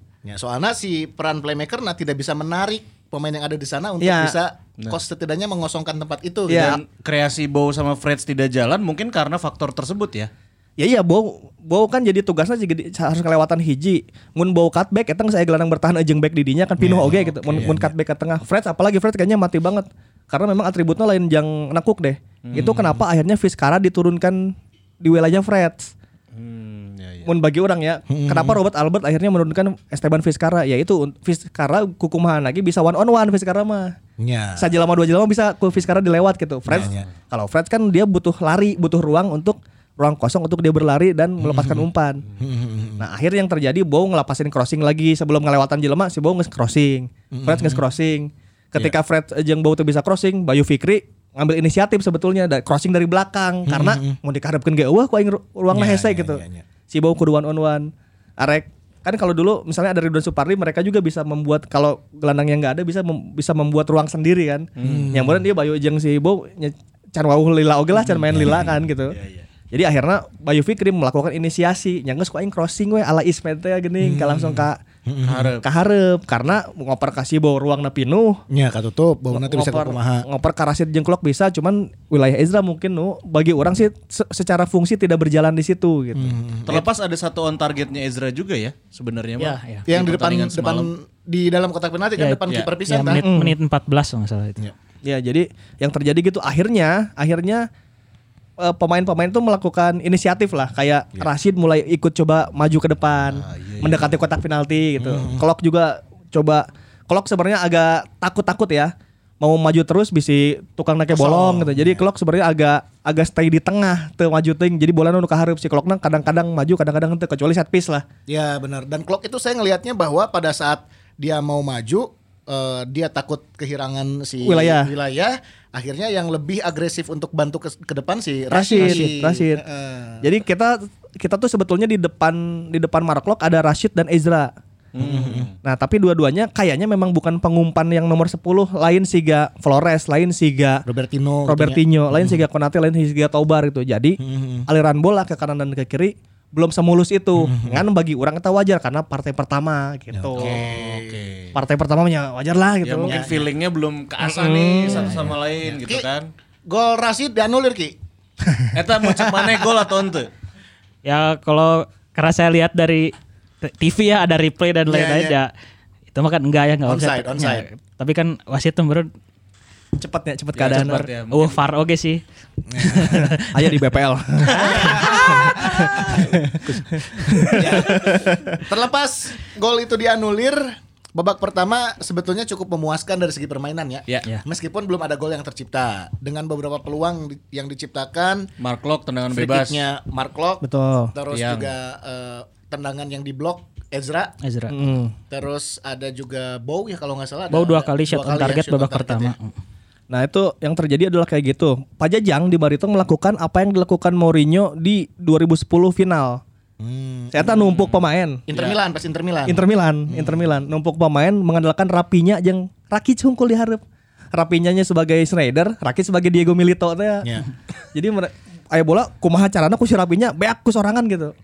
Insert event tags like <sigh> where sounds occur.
Ya, soalnya si peran playmaker nah tidak bisa menarik pemain yang ada di sana untuk Iya. bisa kos setidaknya mengosongkan tempat itu. gitu. Iya. Dan kreasi Bow sama Freds tidak jalan mungkin karena faktor tersebut ya. Ya iya Bow Bow kan jadi tugasnya juga di- harus kelewatan hiji. Mun Bow cutback eta saya gelandang bertahan ejeng back didinya kan pinuh Iya, oge oke, gitu. Mun iya, mun cutback ke tengah. Fred apalagi Fred kayaknya mati banget. Karena memang atributnya lain yang nakuk deh. Itu kenapa akhirnya Vizcara diturunkan di wilayah Fred. Hmm, ya, ya. Mun bagi orang ya, kenapa Robert Albert akhirnya menurunkan Esteban Vizcara? Ya itu Vizcara kukumahan lagi bisa one on one Vizcara mah. Ya. Saja lama dua lama bisa Vizcara dilewat gitu. Fred, Ya, ya. kalau Fred kan dia butuh lari, butuh ruang untuk ruang kosong untuk dia berlari dan melepaskan umpan. Nah akhirnya yang terjadi Bow ngelapasin crossing lagi sebelum ngelewatan jelema si Bow nges crossing, Fred nges crossing. Ketika Fred jeung Bow tuh bisa crossing, Bayu Fikri ngambil inisiatif sebetulnya da- crossing dari belakang karena mau dikarepkeun ge eueuh ku aing ru- ruangna Ya, hese ya, gitu. ya, ya. Si Bow kudu one on one. Arek kan kalau dulu misalnya ada Ridwan Supardi mereka juga bisa membuat kalau gelandang yang nggak ada bisa mem- bisa membuat ruang sendiri kan. Yang kemudian dia Bayu jeung si nya- can wauh lila oge lah can main lila kan gitu. Jadi akhirnya Bayu Fikri melakukan inisiasi nyanggeus ku aing crossing we ala Ismet teh geuning ka langsung ka Harap. ka hareup karena ngoper kasih bawa ruangna pinuh Nya katutup, bau nanti bisa ngoper, kumaha. ngoper ke Rashid jengklok bisa cuman wilayah Ezra mungkin nu bagi orang sih se- secara fungsi tidak berjalan di situ gitu. Terlepas ada satu on targetnya Ezra juga ya sebenarnya Ya, mah. ya. Yang di depan depan di dalam kotak penalti kan Ya, depan ya. kiper Ya, pisan kan. menit menit 14 kalau nggak salah itu. Ya, jadi yang terjadi gitu akhirnya akhirnya pemain-pemain tuh melakukan inisiatif lah kayak Rashid mulai ikut coba maju ke depan mendekati kotak penalti gitu. Klok juga coba Klok sebenarnya agak takut-takut ya mau maju terus bisa tukang nake bolong gitu. Jadi Klok sebenarnya agak agak stay di tengah tuh maju ting. Jadi bola nu kahareup si Klokna kadang-kadang maju kadang-kadang henteu kecuali set piece lah. Ya benar. Dan Klok itu saya ngelihatnya bahwa pada saat dia mau maju eh, dia takut kehilangan si Wilayah. wilayah. Akhirnya yang lebih agresif untuk bantu ke, ke depan si Rashid, Rashid. Heeh. Jadi kita kita tuh sebetulnya di depan di depan Marklok ada Rashid dan Ezra. Nah, tapi dua-duanya kayaknya memang bukan pengumpan yang nomor 10, lain siga Flores, lain siga Robertino. Robertinho, lain siga Konate, lain siga Tobar itu. Jadi aliran bola ke kanan dan ke kiri belum semulus itu. Ngan bagi orang itu wajar karena partai pertama gitu. Oke. Partai pertamanya wajar lah gitu. Ya mungkin feelingnya belum keasa nih satu sama lain gitu Ki, kan. Gol Rashid dianulir Ki. <laughs> Eta mau cek mana gol atau ente? Ya kalau karena saya lihat dari TV ya ada replay dan Iya, lain-lain iya. ya itu mah kan enggak ya enggak Onside, offside. onside. Ya, tapi kan wasit tuh baru cepet ya, cepet Ya, keadaan. cepet ya. uh VAR oke sih. Aja di BPL. <laughs> Ya. Terlepas gol itu dianulir, babak pertama sebetulnya cukup memuaskan dari segi permainan ya. Ya. Ya. Meskipun belum ada gol yang tercipta, dengan beberapa peluang di- yang diciptakan, Mark Lock tendangan bebas. Mark Locke, Betul. terus Yang. juga eh, tendangan yang diblok Ezra, Ezra. Mm. terus ada juga Bow ya kalau nggak salah. ada- Bau dua kali shot on ya, target babak target pertama. ya. Nah itu yang terjadi adalah kayak gitu. Pajajang di Barito melakukan apa yang dilakukan Mourinho di 2010 final. Saya tahu numpuk pemain. Inter Milan pas Inter Milan. Inter Milan, Inter Milan numpuk pemain mengandalkan Rapinya yang Rakic hungkul di hareup. Rapinyanya sebagai Schneider, Rakic sebagai Diego Milito. Ya. <laughs> Jadi mere- aya bola kumaha carana ku si Rapinya beak ku sorangan gitu.